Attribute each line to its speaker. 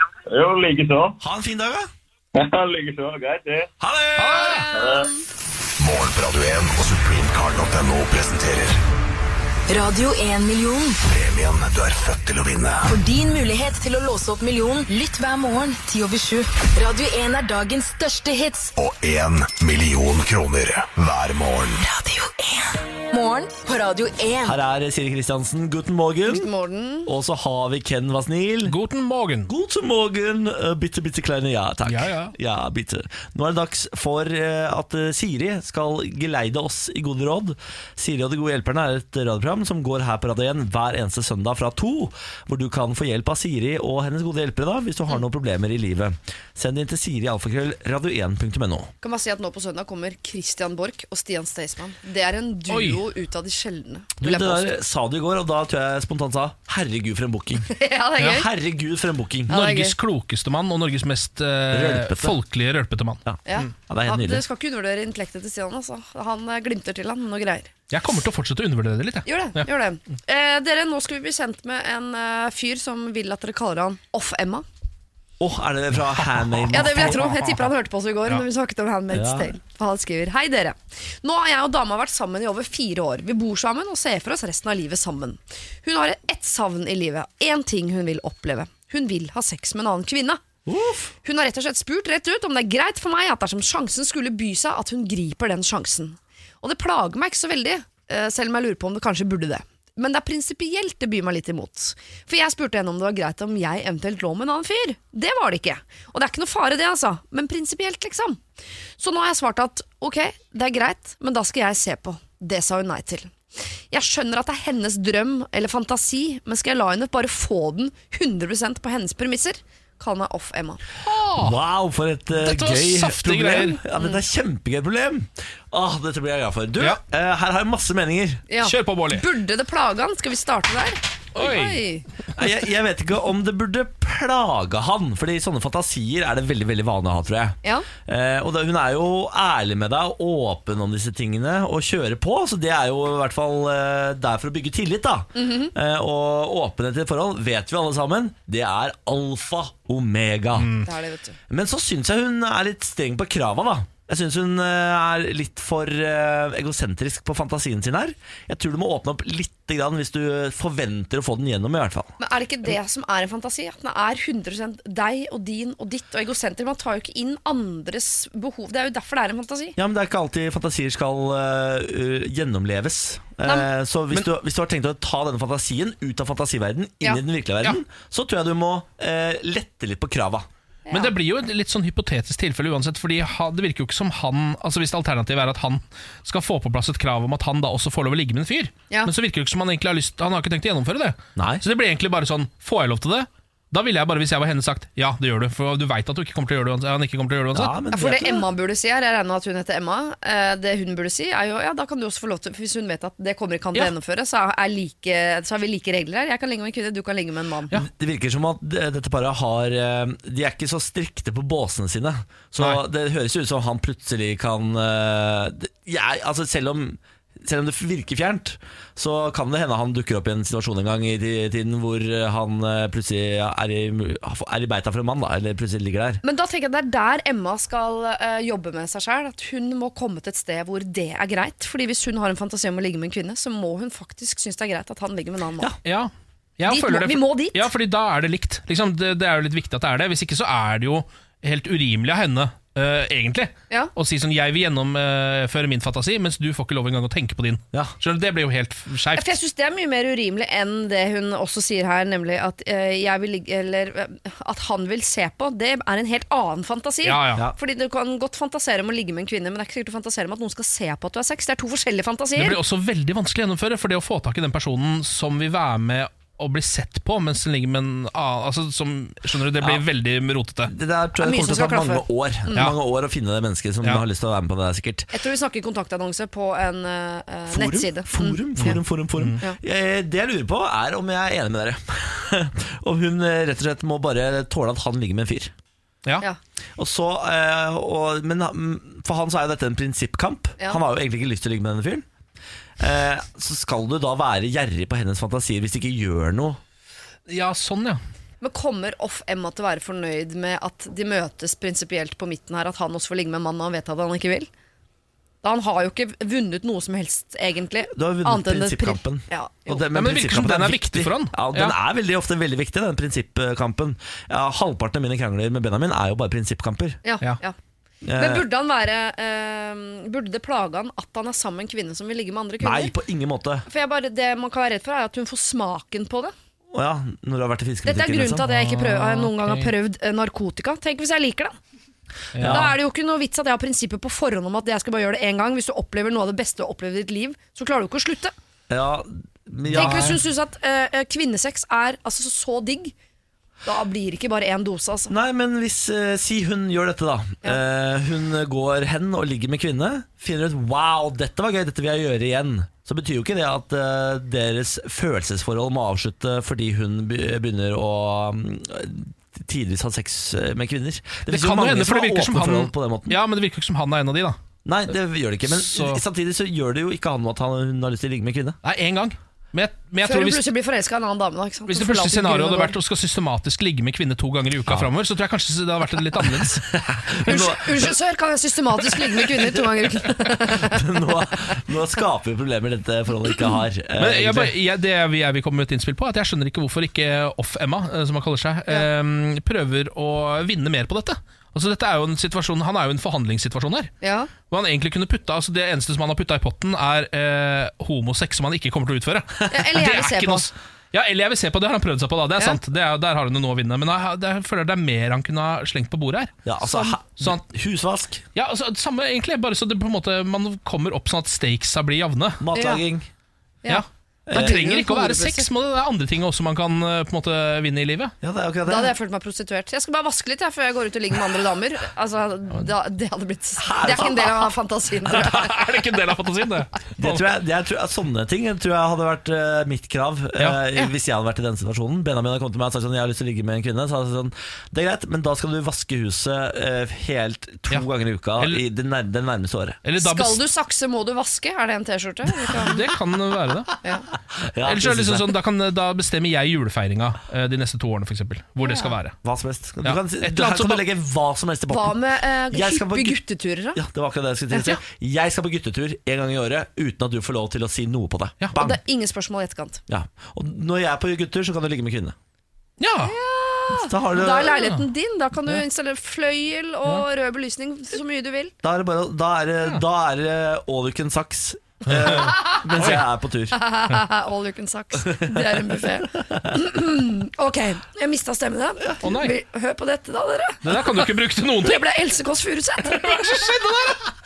Speaker 1: Jo, likeså.
Speaker 2: Ha en fin dag, da.
Speaker 1: likeså. Greit, det.
Speaker 2: Ha det!
Speaker 3: Morgen på Radio 1 og supremecard.no presenterer
Speaker 4: Radio 1-million.
Speaker 3: premien du er født til å vinne.
Speaker 4: For din mulighet til å låse opp millionen, lytt hver morgen 10 over 7. Radio 1 er dagens største hits.
Speaker 3: Og 1 million kroner hver morgen.
Speaker 4: Radio 1. Morgen på Radio 1.
Speaker 2: Her er Siri Kristiansen, guten morgen.
Speaker 5: Morten.
Speaker 2: Og så har vi Ken Vasnil.
Speaker 6: Guten morgen.
Speaker 2: God morgen, eh, bitte, bitte kleine. Ja, takk.
Speaker 6: Ja, ja.
Speaker 2: bitte. Nå er det dags for eh, at eh, Siri skal geleide oss i gode råd. Siri og de gode hjelperne er et radioprogram som går her på Radio 1 hver eneste søndag fra to, hvor du kan få hjelp av Siri og hennes gode hjelpere da, hvis du
Speaker 5: Mm.
Speaker 2: har noen problemer i livet. Send inn til siri alfakrøll radio1.no.
Speaker 5: Kan bare si at nå på søndag kommer Christian Borch og Stian Staysman. Det er en duo ut av de sjeldne.
Speaker 2: Du,
Speaker 5: vil
Speaker 2: det
Speaker 5: jeg påstå.
Speaker 2: der sa du i går, og da tror jeg spontant sa 'herregud, for en booking'.
Speaker 5: Ja, det er gøy.
Speaker 2: Herregud, for en booking.
Speaker 5: Ja, det er
Speaker 6: Norges
Speaker 5: gøy.
Speaker 6: klokeste mann og Norges mest eh,
Speaker 2: Rølpete.
Speaker 6: folkelige rølpete mann.
Speaker 2: Mm.
Speaker 5: Ja.
Speaker 2: Ja. det er helt
Speaker 5: Han-
Speaker 2: nydelig.
Speaker 5: Du skal ikke undervurdere intellektet til Stian. Altså. Han eh, glimter til han, noe greier.
Speaker 6: Jeg kommer til å fortsette å undervurdere det litt. Jeg.
Speaker 5: Gjør det.
Speaker 6: Ja.
Speaker 5: gjør det eh, Dere, Nå skal vi bli kjent med en eh, fyr som vil at dere kaller han Off-Emma.
Speaker 2: Åh, er det fra Handmade?
Speaker 5: Ja, det vil jeg tro. Jeg tipper han hørte på oss i går. Når vi snakket om Handmaid's
Speaker 2: Ja.
Speaker 5: Tale Og Han skriver Hei dere. Nå har jeg og dama vært sammen i over fire år. Vi bor sammen og ser for oss resten av livet sammen. Hun har ett savn i livet. Én ting hun vil oppleve. Hun vil ha sex med en annen kvinne. Hun har rett og slett spurt rett ut om det er greit for meg at dersom sjansen skulle by seg, at hun griper den sjansen. Og det plager meg ikke så veldig, eh, selv om jeg lurer på om det kanskje burde det. Men det er prinsipielt det byr meg litt imot. For jeg spurte henne om det var greit om jeg eventuelt lå med en annen fyr. Det var det ikke. Og det er ikke noe fare det, altså. Men prinsipielt, liksom. Så nå har jeg svart at ok, det er greit, men da skal jeg se på. Det sa hun nei til. Jeg skjønner at det er hennes drøm eller fantasi, men skal jeg la henne bare få den 100 på hennes premisser? Kall meg Off-Emma.
Speaker 2: Wow, for et eh,
Speaker 6: Dette var
Speaker 2: gøy
Speaker 6: saftige
Speaker 2: problem.
Speaker 6: greier.
Speaker 2: Ja, dette er kjempegøy problem. Åh, dette blir jeg glad for. Du,
Speaker 6: Ja.
Speaker 2: eh, her har jeg masse meninger.
Speaker 5: Ja.
Speaker 6: Kjør på, Bårli.
Speaker 5: Burde det plage han? Skal vi starte der?
Speaker 6: Oi.
Speaker 2: Nei, Jeg, jeg vet ikke om det burde plage han, Fordi sånne fantasier er det veldig veldig vanlig å ha, tror jeg.
Speaker 5: Ja.
Speaker 2: Eh, og da, Hun er jo ærlig med deg og åpen om disse tingene og kjører på, så det er jo i hvert fall eh, der for å bygge tillit. da
Speaker 6: Mhm.
Speaker 2: eh, Og åpenhet i et forhold vet vi alle sammen, det er alfa omega.
Speaker 5: Det er det, vet du.
Speaker 2: Men så syns jeg hun er litt streng på krava, da. Jeg syns hun eh, er litt for eh, egosentrisk på fantasien sin her. Jeg tror du må åpne opp litt grann hvis du forventer å få den gjennom, i hvert fall.
Speaker 5: Men er det ikke det som er en fantasi? At den er 100 deg og din og ditt og egosenter. Man tar jo ikke inn andres behov. Det er jo derfor det er en fantasi.
Speaker 2: Ja, men Det er ikke alltid fantasier skal øh, øh, gjennomleves.
Speaker 5: Nei, men-
Speaker 2: Eh, så hvis, du, hvis du har tenkt å ta denne fantasien ut av fantasiverdenen inn
Speaker 5: Ja.
Speaker 2: i den virkelige verden, så tror jeg du må eh, lette litt på krava.
Speaker 6: Men det blir jo et litt sånn hypotetisk tilfelle uansett, Fordi ha- det virker jo ikke som han Altså Hvis alternativet er at han skal få på plass et krav om at han da også får lov å ligge med en fyr,
Speaker 5: Ja.
Speaker 6: men så virker det ikke som han egentlig har lyst Han har ikke tenkt å gjennomføre det.
Speaker 2: Nei.
Speaker 6: Så det blir egentlig bare sånn Får jeg lov til det? Da ville jeg bare, hvis jeg var henne, sagt ja, det gjør du. For du veit at du ikke kommer til å gjøre det uansett. Han ikke kommer til å gjøre det uansett.
Speaker 2: men
Speaker 5: Ja, for
Speaker 2: vet
Speaker 5: det
Speaker 2: du
Speaker 5: Emma burde si her, jeg regner med at hun heter Emma eh, Det hun burde si er jo, ja da kan du også få lov til for Hvis hun vet at det kommer ikke han til å
Speaker 6: Ja.
Speaker 5: gjennomføre så, er like, så har vi like regler her Jeg kan ligge med en kvinne, du kan ligge med en mann
Speaker 6: Ja.
Speaker 2: Det virker som at eh, dette paret har eh, De er ikke så strikte på båsene sine. Så
Speaker 6: Nei.
Speaker 2: det høres jo ut som han plutselig kan eh, det- jeg, altså selv, om, selv om det virker fjernt, så kan det hende han dukker opp i en situasjon en gang i ti- tiden hvor eh, han eh, plutselig er i, er i beita for en mann, da, eller plutselig ligger der.
Speaker 5: Men da tenker jeg det er der Emma skal eh, jobbe med seg selv At hun må komme til et sted hvor det er greit Fordi hvis hun har en fantasi om å ligge med en kvinne Så må hun faktisk synes det er greit at han ligger med en annen mann
Speaker 6: Ja. Jeg
Speaker 5: Dit
Speaker 6: føler
Speaker 5: må-
Speaker 6: det,
Speaker 5: vi må dit.
Speaker 6: Ja, fordi da er det likt. Liksom, det, det er jo litt viktig at det er det. Hvis ikke så er det jo helt urimelig av henne, eh, egentlig,
Speaker 5: Ja.
Speaker 6: å si sånn 'jeg vil gjennomføre min fantasi', mens du får ikke lov engang å tenke på din.
Speaker 2: Ja.
Speaker 6: Skjønner du, Det blir jo helt
Speaker 5: Ja,
Speaker 6: skeivt.
Speaker 5: For jeg synes det er mye mer urimelig enn det hun også sier her, nemlig at, eh, jeg vil, ligge- eller, eh, at han vil se på. Det er en helt annen fantasi.
Speaker 6: Ja, ja.
Speaker 2: Ja.
Speaker 5: Fordi Du kan godt fantasere om å ligge med en kvinne, men det er ikke sikkert du fantaserer om at noen skal se på at du har sex. Det er to forskjellige fantasier.
Speaker 6: Det blir også veldig vanskelig å gjennomføre, for det å få tak i den personen som vil være med og bli sett på mens den ligger med en annen altså, som, Skjønner du, det blir veldig rotete.
Speaker 2: Det der
Speaker 5: Det er
Speaker 2: tror jeg
Speaker 5: mye
Speaker 2: kommer til å
Speaker 5: som
Speaker 2: ta
Speaker 5: skal
Speaker 2: mange
Speaker 5: klaffe. Mm.
Speaker 2: år, mange år å finne det mennesket som
Speaker 6: Ja.
Speaker 2: har lyst til å være med på det der, sikkert.
Speaker 5: Jeg tror vi snakker kontaktannonse på en eh, eh,
Speaker 2: Forum,
Speaker 5: nettside. Mm.
Speaker 2: forum,
Speaker 5: Ja. Mm.
Speaker 2: forum, forum, forum.
Speaker 5: Ja.
Speaker 2: Eh, Det jeg lurer på, er om jeg er enig med dere. om hun eh, rett og slett må bare tåle at han ligger med en fyr.
Speaker 6: Ja.
Speaker 5: Ja.
Speaker 2: Og så, eh, og, men han- For han så er jo dette en prinsippkamp.
Speaker 5: Ja.
Speaker 2: Han har jo egentlig ikke lyst til å ligge med denne fyren. Eh, så skal du da være gjerrig på hennes fantasier hvis du ikke gjør noe.
Speaker 6: ja, sånn, ja.
Speaker 5: Men kommer Off-Emma til å være fornøyd med at de møtes prinsipielt på midten her, at han også får ligge med en mann og han vet at han ikke vil? Da han har jo ikke vunnet noe som helst, egentlig.
Speaker 2: Du har jo vunnet
Speaker 5: annet enn det pri-
Speaker 2: prinsippkampen.
Speaker 5: Ja,
Speaker 2: Og
Speaker 5: jo.
Speaker 2: den-
Speaker 6: Ja, men det virker som
Speaker 2: prinsippkampen
Speaker 6: den er viktig for han.
Speaker 2: Ja, den
Speaker 6: Ja.
Speaker 2: er veldig ofte veldig viktig, den prinsippkampen. Ja, halvparten av mine krangler med Benjamin er jo bare prinsippkamper.
Speaker 5: Ja,
Speaker 6: Ja.
Speaker 5: ja. Men burde han være eh, Burde det plage han at han er sammen med en kvinne som vil ligge med andre kvinner?
Speaker 2: Eh, Nei, på ingen måte.
Speaker 5: For jeg bare, Det man kan være redd for, er at hun får smaken på det.
Speaker 2: Å ja, når du har vært i fiskebutikken.
Speaker 5: Dette er grunnen til at jeg ikke prøver, jeg noen gang har
Speaker 6: Ah, ok.
Speaker 5: prøvd eh, narkotika. Tenk hvis jeg liker det.
Speaker 6: Ja.
Speaker 5: Da er det jo ikke noe vits at jeg har prinsippet på forhånd om at jeg skal bare gjøre det én gang. Hvis du opplever noe av det beste du har opplevd i ditt liv, så klarer du ikke å slutte.
Speaker 2: liksom. Ja, men ja,
Speaker 5: Tenk hvis hun syns at eh, kvinnesex er altså, så digg. Da blir det ikke bare én dose, altså.
Speaker 2: Nei, men hvis eh, Si hun gjør dette, da. Eh, hun går hen og ligger med kvinne. Finner ut 'wow, dette var gøy, dette vil jeg gjøre igjen'. Så betyr jo ikke det at eh, deres følelsesforhold må avslutte fordi hun be- begynner å mm, tidvis ha sex eh, med kvinner. Det,
Speaker 6: Det
Speaker 2: finnes
Speaker 6: kan jo hende, for det
Speaker 2: har
Speaker 6: virker som
Speaker 2: åpne
Speaker 6: han
Speaker 2: forhold på den måten.
Speaker 6: Ja, men det virker jo ikke som han er en av de, da.
Speaker 2: Nei, det gjør det ikke. Men
Speaker 6: Så-
Speaker 2: samtidig så gjør det jo ikke han noe at han, hun har lyst til å ligge med kvinne.
Speaker 6: Nei, én gang. Men jeg, men jeg
Speaker 5: Før
Speaker 6: tror
Speaker 5: hun
Speaker 6: hvis,
Speaker 5: plutselig blir forelska i en annen dame. Da, ikke sant?
Speaker 6: hvis
Speaker 5: Så
Speaker 6: det første
Speaker 5: forlater hun
Speaker 6: scenarioet hadde
Speaker 5: grunnen
Speaker 6: vært å skal systematisk ligge med kvinne to ganger i uka framover, så tror jeg kanskje det hadde vært litt annerledes.
Speaker 5: Unnskyld, unnskyld, sør, kan jeg systematisk ligge med kvinner to ganger i uken?
Speaker 2: nå, nå skaper vi problemer dette forholdet ikke har. eh,
Speaker 6: Men jeg,
Speaker 2: egentlig.
Speaker 6: bare, jeg, det jeg, jeg vil komme med et innspill på, er at jeg skjønner ikke hvorfor ikke Off-Emma, eh, som han kaller seg, eh, prøver å vinne mer på dette. Altså, dette er jo en situasjon, han er jo i en forhandlingssituasjon her.
Speaker 5: Ja.
Speaker 6: Hvor han egentlig kunne putta, altså Det eneste som han har putta i potten, er eh, homosex som han ikke kommer til å utføre.
Speaker 5: eller jeg
Speaker 6: Det er
Speaker 5: vil se
Speaker 6: ikke
Speaker 5: på.
Speaker 6: noe- ja, eller jeg vil se på, det har han prøvd seg på, da. Det er
Speaker 5: Ja.
Speaker 6: sant. Det er, der har han jo noe å vinne. Men jeg, jeg føler det er mer han kunne ha slengt på bordet her.
Speaker 2: Ja, altså, ha-
Speaker 6: Sånn at-
Speaker 2: Husvask,
Speaker 6: Ja, altså, Samme, egentlig. Bare så det på en måte man kommer opp sånn at stakesa blir jevne.
Speaker 2: matlaging.
Speaker 6: Ja. Det trenger ikke å være
Speaker 5: Horebusser.
Speaker 6: sex, men det er andre ting også man kan eh, på en måte vinne i livet.
Speaker 2: Ja, det er akkurat
Speaker 5: Da hadde
Speaker 2: det.
Speaker 5: jeg følt meg prostituert. Jeg skal bare vaske litt jeg, før jeg går ut og ligger med andre damer. Altså, da, det hadde blitt Det er ikke en del av fantasien. tror jeg.
Speaker 6: er det ikke en del av fantasien, det?
Speaker 2: Det tror jeg, det er- tror jeg, sånne ting tror jeg hadde vært eh, mitt krav eh,
Speaker 6: Ja.
Speaker 2: i- hvis jeg hadde vært i denne situasjonen. Benjamin hadde kommet til meg og sagt sånn, jeg har lyst til å ligge med en kvinne. Så hadde jeg sagt sånn, det er greit, men da skal du vaske huset eh, helt to
Speaker 6: Ja.
Speaker 2: ganger i uka
Speaker 6: Eller-
Speaker 2: i det, nær, det nærmeste året.
Speaker 6: Eller da
Speaker 5: Skal du sakse, må du vaske. Er det en T-skjorte? Vi kan-
Speaker 6: bes- Det kan være det.
Speaker 5: Ja.
Speaker 2: Ja,
Speaker 6: Ellers er det
Speaker 2: synes
Speaker 6: liksom
Speaker 2: jeg.
Speaker 6: sånn, da, kan, da bestemmer jeg julefeiringa eh, de neste to årene, for eksempel Hvor det skal være.
Speaker 2: Hva som helst. Du
Speaker 6: Ja.
Speaker 2: kan, si-
Speaker 6: Et eller
Speaker 2: du, her
Speaker 6: annet som
Speaker 2: kan du
Speaker 6: bare-
Speaker 2: legge hva som helst i
Speaker 5: Hva
Speaker 2: potten.
Speaker 5: med eh,
Speaker 2: Jeg skal på
Speaker 5: hyppige
Speaker 2: gu-
Speaker 5: gutteturer, da?
Speaker 2: Ja, det var akkurat det jeg skulle til å si. Jeg skal på guttetur en gang i året uten at du får lov til å si noe på det.
Speaker 6: Ja.
Speaker 2: Bang!
Speaker 5: Og det er ingen spørsmål i etterkant.
Speaker 2: Ja. Og når jeg er på guttetur, så kan du ligge med kvinne.
Speaker 6: Ja!
Speaker 2: Da, har du,
Speaker 5: Ah, Da er leiligheten din. Da kan du installere fløyel og rød belysning så mye du vil.
Speaker 2: da er det bare Da er det, da er det all you can saks eh, mens jeg er på tur.
Speaker 5: All you can sucks. Det er en buffé. ok, jeg mista stemmene.
Speaker 6: Å, nei.
Speaker 5: Vi- Hør på dette, da, dere.
Speaker 6: Det der kan du ikke bruke til noen ting!
Speaker 5: Det ble Else Kåss Furuseth.